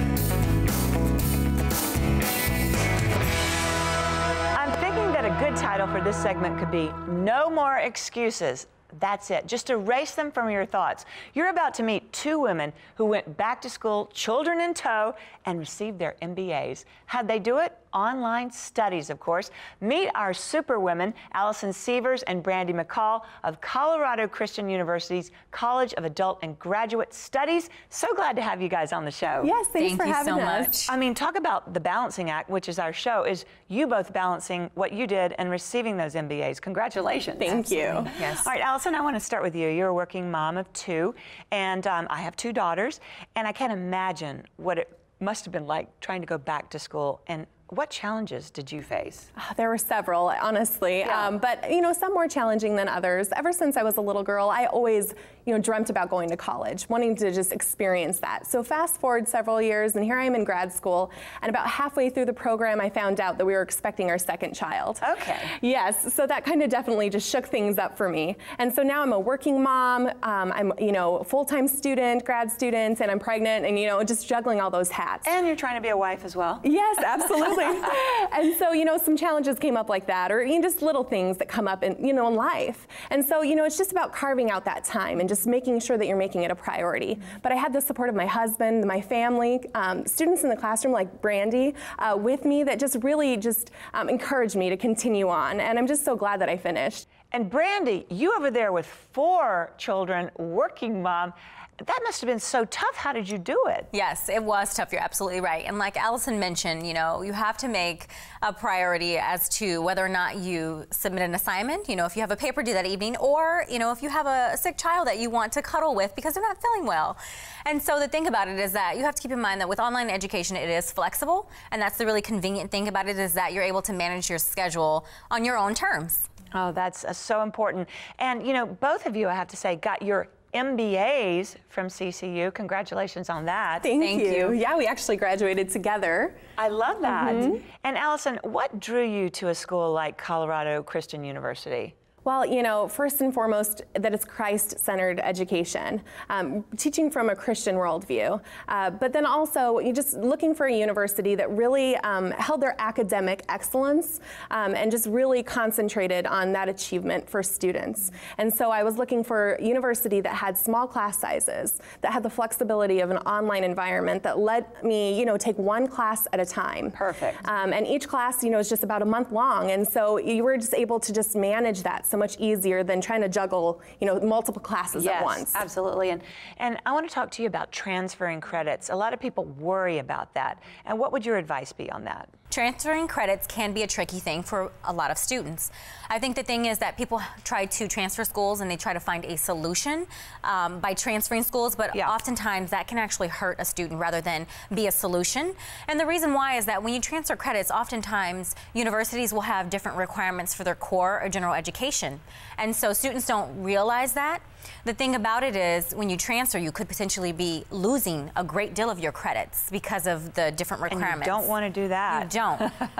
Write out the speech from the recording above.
I'm thinking that a good title for this segment could be No More Excuses. That's it. Just erase them from your thoughts. You're about to meet two women who went back to school, children in tow, and received their MBAs. How'd they do it? Online studies, of course. Meet our super women, Allison Sievers and Brandy McCall of Colorado Christian University's College of Adult and Graduate Studies. So glad to have you guys on the show. Yes, thanks Thank for you having so us. much. I mean, talk about the balancing act, which is our show, is you both balancing what you did and receiving those MBAs. Congratulations. Thank you. Yes. All right, Allison, I want to start with you. You're a working mom of two, and um, I have two daughters, and I can't imagine what it must have been like trying to go back to school. And what challenges did you face? Ah, There were several, honestly, Yeah. um, but you know, some more challenging than others. Ever since I was a little girl, I always, you know, dreamt about going to college, wanting to just experience that. So fast forward several years, and here I am in grad school. And about halfway through the program, I found out that we were expecting our second child. Okay. Yes, so that kind of definitely just shook things up for me. And so now I'm a working mom. Um, I'm, you know, full-time student, grad student, and I'm pregnant, and you know, just juggling all those hats. And you're trying to be a wife as well. Yes, absolutely. and so, you know, some challenges came up like that, or you know, just little things that come up in, you know, in life. And so, you know, it's just about carving out that time and just making sure that you're making it a priority. But I had the support of my husband, my family, um, students in the classroom like Brandy uh, with me that just really just um, encouraged me to continue on. And I'm just so glad that I finished. And Brandy, you over there with four children, working mom, that must have been so tough. How did you do it? Yes, it was tough. You're absolutely right. And like Allison mentioned, you know, you have to make a priority as to whether or not you submit an assignment. You know, if you have a paper due that evening, or you know, if you have a sick child that you want to cuddle with because they're not feeling well. And so the thing about it is that you have to keep in mind that with online education, it is flexible, and that's the really convenient thing about it is that you're able to manage your schedule on your own terms. Oh, that's uh, so important. And, you know, both of you, I have to say, got your MBAs from CCU. Congratulations on that. Thank, Thank you. you. Yeah, we actually graduated together. I love that. Mm-hmm. And Allison, what drew you to a school like Colorado Christian University? Well, you know, first and foremost, that it's Christ centered education, um, teaching from a Christian worldview. Uh, but then also, you just looking for a university that really um, held their academic excellence um, and just really concentrated on that achievement for students. And so I was looking for a university that had small class sizes, that had the flexibility of an online environment that let me, you know, take one class at a time. Perfect. Um, and each class, you know, is just about a month long. And so you were just able to just manage that so much easier than trying to juggle, you know, multiple classes at once. absolutely. And and I want to talk to you about transferring credits. A lot of people worry about that. And what would your advice be on that? Transferring credits can be a tricky thing for a lot of students. I think the thing is that people try to transfer schools and they try to find a solution um, by transferring schools, but Yeah. oftentimes that can actually hurt a student rather than be a solution. And the reason why is that when you transfer credits, oftentimes universities will have different requirements for their core or general education. And so students don't realize that. The thing about it is, when you transfer, you could potentially be losing a great deal of your credits because of the different And you requirements. don't want to do that. You don't.